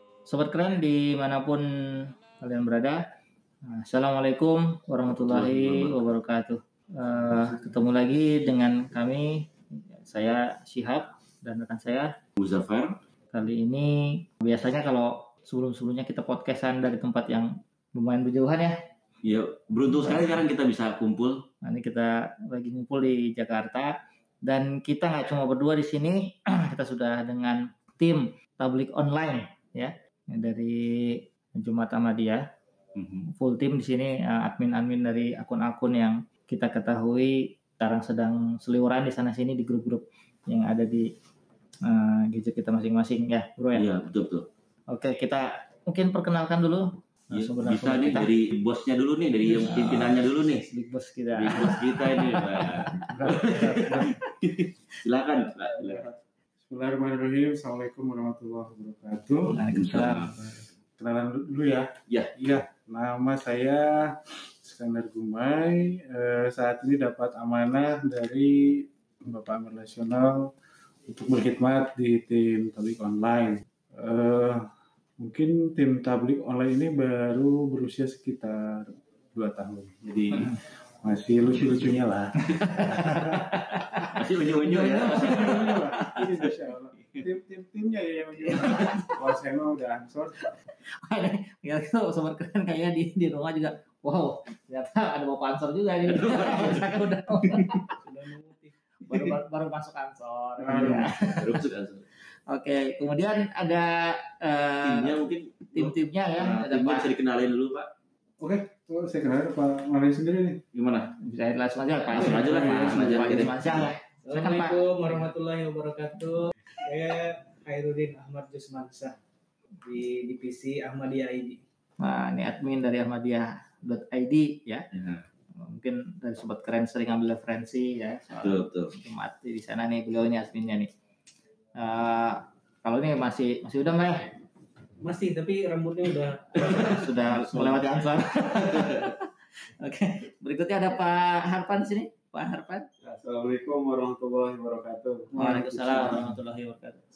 Sobat keren di mana pun kalian berada, Assalamualaikum warahmatullahi wabarakatuh. Eh, ketemu lagi dengan kami, saya Syihab dan rekan saya. Muzaffar Kali ini biasanya kalau sebelum-sebelumnya kita podcastan dari tempat yang lumayan berjauhan ya. ya beruntung sekali sekarang kita bisa kumpul Nah, ini kita lagi ngumpul di Jakarta dan kita nggak cuma berdua di sini, kita sudah dengan tim tablik online ya dari Jumat Ahmadiyah. Mhm. full tim di sini eh, admin-admin dari akun-akun yang kita ketahui sekarang sedang seliweran di sana sini di grup-grup yang ada di eh, gadget kita masing-masing ya bro ya. Iya betul betul Oke kita mungkin perkenalkan dulu Ya, bisa nih kita. dari bosnya dulu nih dari yang pimpinannya dulu nih Big boss kita. dari bos kita ini silakan Pak silakan. Bismillahirrahmanirrahim. Assalamualaikum warahmatullahi wabarakatuh. Waalaikumsalam. Kenalan dulu ya. Ya. Iya. Nama saya Iskandar Gumai. Eh, saat ini dapat amanah dari Bapak Amir Nasional untuk berkhidmat di tim tablik online. Eh, mungkin tim tablik online ini baru berusia sekitar dua tahun. Jadi masih lucu-lucunya lah. masih unyu-unyu ya Ini Masya Allah. Tim tim timnya ya yang? Kalau saya mah udah ansor. ya itu sobat keren kayak di di rumah juga wow ternyata ada bapak ansor juga nih Biasanya udah baru, baru baru masuk ansor Hmm. Ya. Baru masuk kan. oke kemudian ada eh, timnya mungkin tim-timnya ya Nah, ada timnya Pak bisa dikenalin dulu Pak Oke, tuh saya kenal Pak Malay sendiri nih. gimana bisa langsung aja Pak Langsung aja lah, Pak. Langsung aja. Ya. Assalamualaikum warahmatullahi wabarakatuh. Saya Khairuddin Ahmad Jusmansyah di divisi Ahmadiyah ID. nah ini admin dari ahmadiyah.id ya. Ya, mungkin dari sobat keren sering ambil referensi ya. Soal betul betul. Jumat di sana nih beliau ini adminnya nih. Eh, kalau ini masih masih udah nggak ya Masih tapi rambutnya udah sudah melewati ansor. Oke berikutnya ada Pak Harpan sini Pak Harpan Assalamualaikum warahmatullahi wabarakatuh. Waalaikumsalam warahmatullahi wabarakatuh